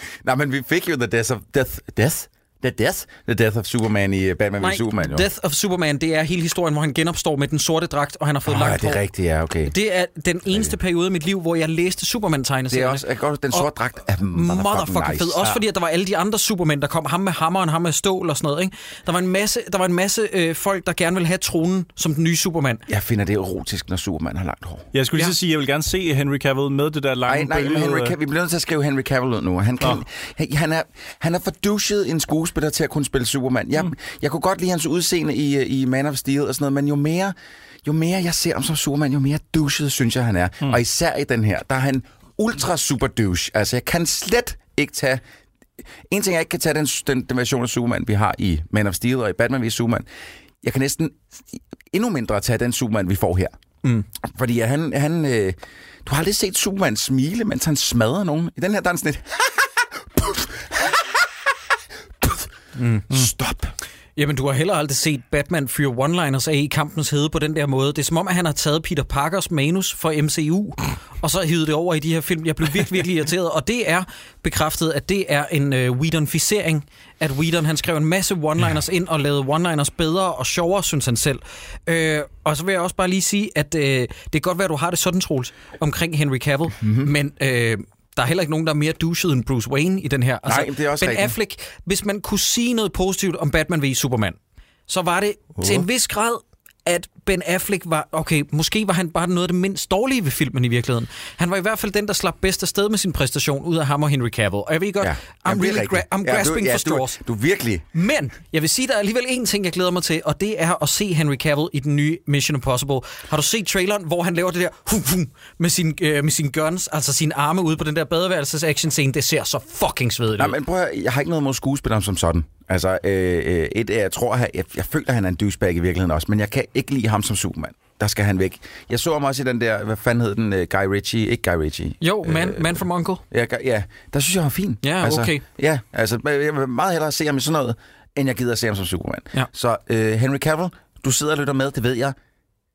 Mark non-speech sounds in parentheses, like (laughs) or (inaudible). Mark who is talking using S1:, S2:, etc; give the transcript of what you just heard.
S1: Nej, men vi fik jo The Death of... Death? Death? The Death? The Death of Superman i øh, Batman vs.
S2: Nej,
S1: Superman, jo.
S2: Death of Superman, det er hele historien, hvor han genopstår med den sorte dragt, og han har fået
S1: Åh,
S2: langt
S1: ja, det
S2: hår.
S1: er rigtigt, ja, okay. Det,
S2: Det er den eneste periode i mit liv, hvor jeg læste
S1: det
S2: Superman-tegneserierne.
S1: er også er godt, den sorte dragt er motherfucking,
S2: motherfucking
S1: nice.
S2: fed. Også fordi, at der var alle de andre Supermænd, der kom. Ham med hammeren, ham med stål og sådan noget. Ikke? Der var en masse, der var en masse øh, folk, der gerne ville have tronen som den nye Superman.
S1: Jeg finder det erotisk, når Superman har langt hår.
S3: Jeg skulle lige
S2: Ja.
S3: ja. så sige, at jeg vil gerne se Henry Cavill med det der lange øh,
S1: Nej, nej, men
S3: bølgede-
S1: Henry, Cav- vi bliver nødt til at skrive Henry Cavill ud nu. Han, kan, han, han, er, han er for douchet en skuespiller til at kunne spille Superman. Jeg, mm. jeg kunne godt lide hans udseende i, øh, i Man of Steel og sådan noget, men jo mere... jo mere jeg ser ham som Superman, jo mere douchet synes jeg, han er. Mm. Og især i den her, der er han ultra super douche. Altså, jeg kan slet ikke tage... En ting, jeg ikke kan tage, den, den, den version af Superman, vi har i Man of Steel og i Batman vs. Superman. Jeg kan næsten endnu mindre tage den Superman, vi får her. Mm. Fordi han... han øh, du har aldrig set Superman smile, mens han smadrer nogen. I den her, der er han sådan lidt... mm. (laughs) Stop.
S2: Jamen, du har heller aldrig set Batman fyre one-liners af i kampens hede på den der måde. Det er som om, at han har taget Peter Parkers manus fra MCU, og så hivet det over i de her film. Jeg blev virkelig, virkelig irriteret, og det er bekræftet, at det er en øh, Whedon-ficering. At Whedon, han skrev en masse one-liners ind og lavede one-liners bedre og sjovere, synes han selv. Øh, og så vil jeg også bare lige sige, at øh, det kan godt være, at du har det sådan, Troels, omkring Henry Cavill,
S1: Mhm.
S2: mm-hmm. men... Øh, der er heller ikke nogen, der er mere douchet end Bruce Wayne i den her. Altså,
S1: Nej, men det er også
S2: ben
S1: rigtigt.
S2: Affleck, hvis man kunne sige noget positivt om Batman v Superman, så var det uh. til en vis grad, at Ben Affleck var, okay, måske var han bare noget af det mindst dårlige ved filmen i virkeligheden. Han var i hvert fald den, der slap bedst af sted med sin præstation ud af ham og Henry Cavill. Og jeg ved godt, ja. I'm,
S1: Jamen, det er
S2: really
S1: rigtigt.
S2: gra- I'm
S1: Ja, du-
S2: grasping
S1: ja,
S2: for straws.
S1: Du, du er virkelig...
S2: Men jeg vil sige, der er alligevel en ting, jeg glæder mig til, og det er at se Henry Cavill i den nye Mission Impossible. Har du set traileren, hvor han laver det der hum, hum, med, sin, øh, med sine guns, altså sine arme ude på den der badeværelses action scene? Det ser så fucking svedigt
S1: Nej,
S2: ud.
S1: men prøv at, høre, jeg har ikke noget mod skuespilleren som sådan. Altså, øh, øh, et, er, jeg tror, jeg, jeg, jeg føler, han er en douchebag i virkeligheden også, men jeg kan ikke lide ham som Superman. Der skal han væk. Jeg så ham også i den der, hvad fanden hed den, øh, Guy Ritchie, ikke Guy Ritchie.
S2: Jo, man, man from Uncle.
S1: Ja, Guy- ja, der synes jeg, han var fin.
S2: Ja,
S1: altså,
S2: okay.
S1: Ja, altså, jeg vil meget hellere se ham i sådan noget, end jeg gider se ham som Superman.
S2: Ja.
S1: Så øh, Henry Cavill, du sidder og lytter med, det ved jeg.